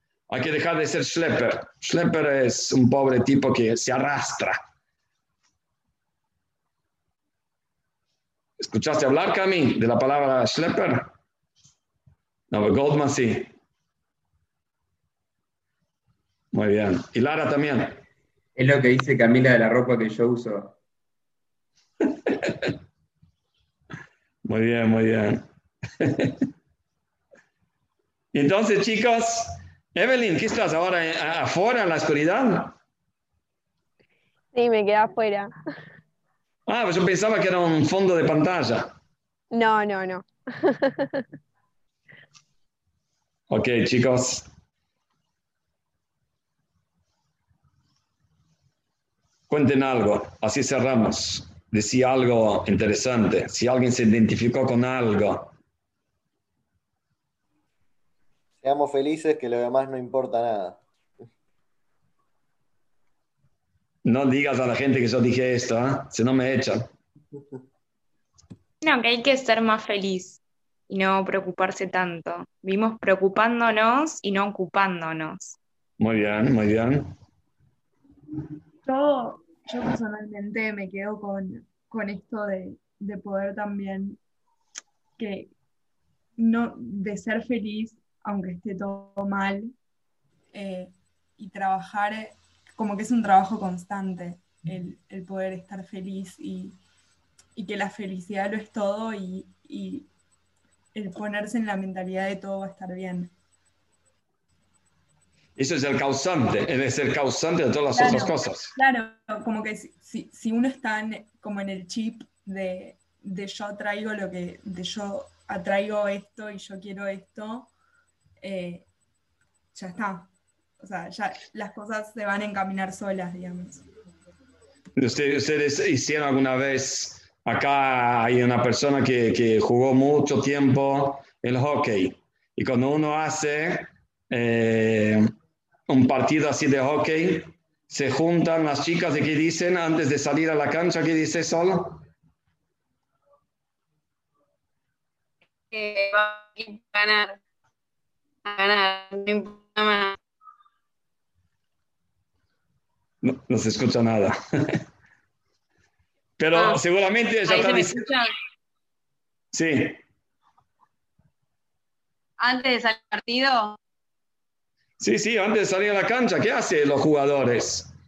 hay que dejar de ser schlepper. Schlepper es un pobre tipo que se arrastra. ¿Escuchaste hablar, Cami, de la palabra schlepper? No, pero Goldman sí. Muy bien. Y Lara también. Es lo que dice Camila de la ropa que yo uso. Muy bien, muy bien. Entonces, chicos, Evelyn, ¿qué estás ahora afuera en la oscuridad? Sí, me quedé afuera. Ah, pues yo pensaba que era un fondo de pantalla. No, no, no. Ok, chicos. Cuenten algo, así cerramos. Decía algo interesante. Si alguien se identificó con algo, Seamos felices que lo demás no importa nada. no digas a la gente que yo dije esto, ¿eh? si no me echan. No, que hay que ser más feliz y no preocuparse tanto. Vimos preocupándonos y no ocupándonos. Muy bien, muy bien. Yo, yo personalmente me quedo con, con esto de, de poder también que no de ser feliz aunque esté todo mal eh, y trabajar eh, como que es un trabajo constante el, el poder estar feliz y, y que la felicidad lo es todo y, y el ponerse en la mentalidad de todo va a estar bien. Eso es el causante, es el causante de todas las Claro, otras cosas. Claro, como que si, si- si uno está en- como en el chip de, de yo atraigo lo que, de yo atraigo esto y yo quiero esto, eh, ya está. O sea, ya las cosas se van a encaminar solas, digamos. Ustedes, ustedes hicieron alguna vez, acá hay una persona que, que jugó mucho tiempo el hockey y cuando uno hace eh, un partido así de hockey, se juntan las chicas y ¿qué dicen antes de salir a la cancha? ¿Qué dice Sol? que va a ganar. A ganar, no importa más. No, no se escucha nada. Pero Ah, seguramente ya está diciendo. Sí, Antes de salir al partido, sí, sí, antes de salir a la cancha, ¿qué hacen los jugadores?